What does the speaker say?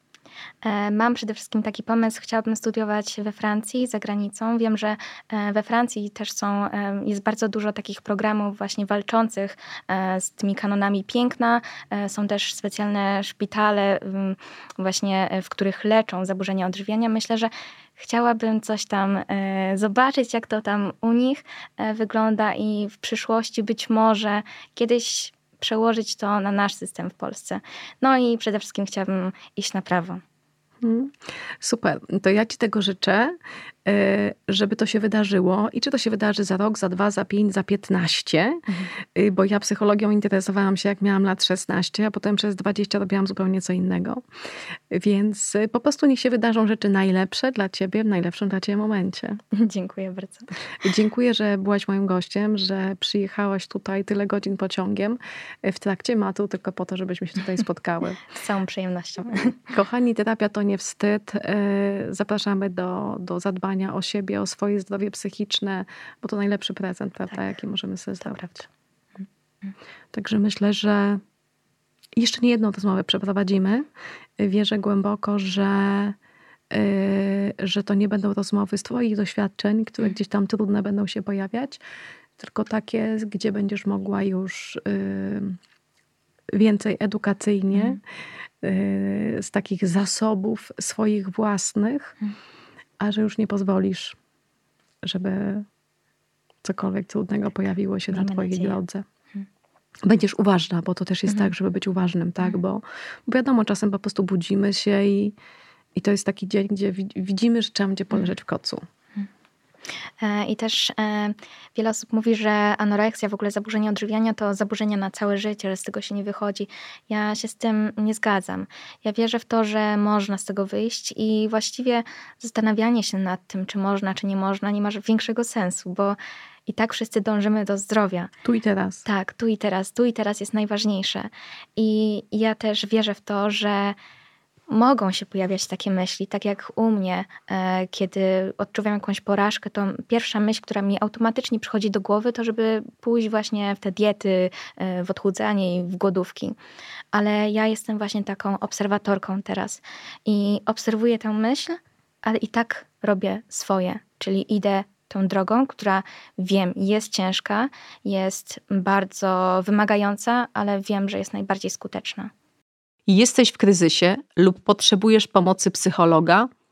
E, mam przede wszystkim taki pomysł, chciałabym studiować we Francji, za granicą. Wiem, że e, we Francji też są, e, jest bardzo dużo takich programów właśnie walczących z tymi kanonami piękna. Są też specjalne szpitale właśnie, w których leczą zaburzenia odżywiania. Myślę, że chciałabym coś tam zobaczyć, jak to tam u nich wygląda i w przyszłości być może kiedyś przełożyć to na nasz system w Polsce. No i przede wszystkim chciałabym iść na prawo. Super, to ja Ci tego życzę, żeby to się wydarzyło. I czy to się wydarzy za rok, za dwa, za pięć, za piętnaście, mhm. Y, bo ja psychologią interesowałam się jak miałam lat 16, a potem przez 20 robiłam zupełnie co innego. Więc y, po prostu niech się wydarzą rzeczy najlepsze dla Ciebie w najlepszym dla Ciebie momencie. Dziękuję bardzo. Dziękuję, że byłaś moim gościem, że przyjechałaś tutaj tyle godzin pociągiem y, w trakcie matu, tylko po to, żebyśmy się tutaj spotkały. Z całą przyjemnością. Kochani, terapia to nie wstyd. Y, zapraszamy do, do zadbania o siebie, o swoje zdrowie psychiczne, bo to najlepszy prezent, prawda, tak. jaki możemy sobie zrobić. Także myślę, że jeszcze nie jedną rozmowę przeprowadzimy. Wierzę głęboko, że, y, że to nie będą rozmowy z Twoich doświadczeń, które gdzieś tam trudne będą się pojawiać, tylko takie, gdzie będziesz mogła już y, więcej edukacyjnie z takich zasobów swoich własnych. A że już nie pozwolisz, żeby cokolwiek trudnego pojawiło się Mamy na twojej nadzieję. drodze. Hmm. Będziesz uważna, bo to też jest mhm. tak, żeby być uważnym, tak? Mhm. Bo, bo wiadomo, czasem po prostu budzimy się i, i to jest taki dzień, gdzie widzimy, że trzeba będzie poleżeć w kocu. E, I też e, wiele osób mówi, że anoreksja, w ogóle zaburzenie odżywiania to zaburzenia na całe życie, że z tego się nie wychodzi. Ja się z tym nie zgadzam. Ja wierzę w to, że można z tego wyjść i właściwie zastanawianie się nad tym, czy można, czy nie można, nie ma większego sensu, bo i tak wszyscy dążymy do zdrowia. Tu i teraz. Tak, tu i teraz. Tu i teraz jest najważniejsze. I ja też wierzę w to, że mogą się pojawiać takie myśli, tak jak u mnie, e, kiedy odczuwam jakąś porażkę, to pierwsza myśl, która mi automatycznie przychodzi do głowy, to żeby pójść właśnie w te diety, e, w odchudzanie i w głodówki. Ale ja jestem właśnie taką obserwatorką teraz i obserwuję tę myśl, ale i tak robię swoje, czyli idę tą drogą, która wiem jest ciężka, jest bardzo wymagająca, ale wiem, że jest najbardziej skuteczna. Jesteś w kryzysie lub potrzebujesz pomocy psychologa?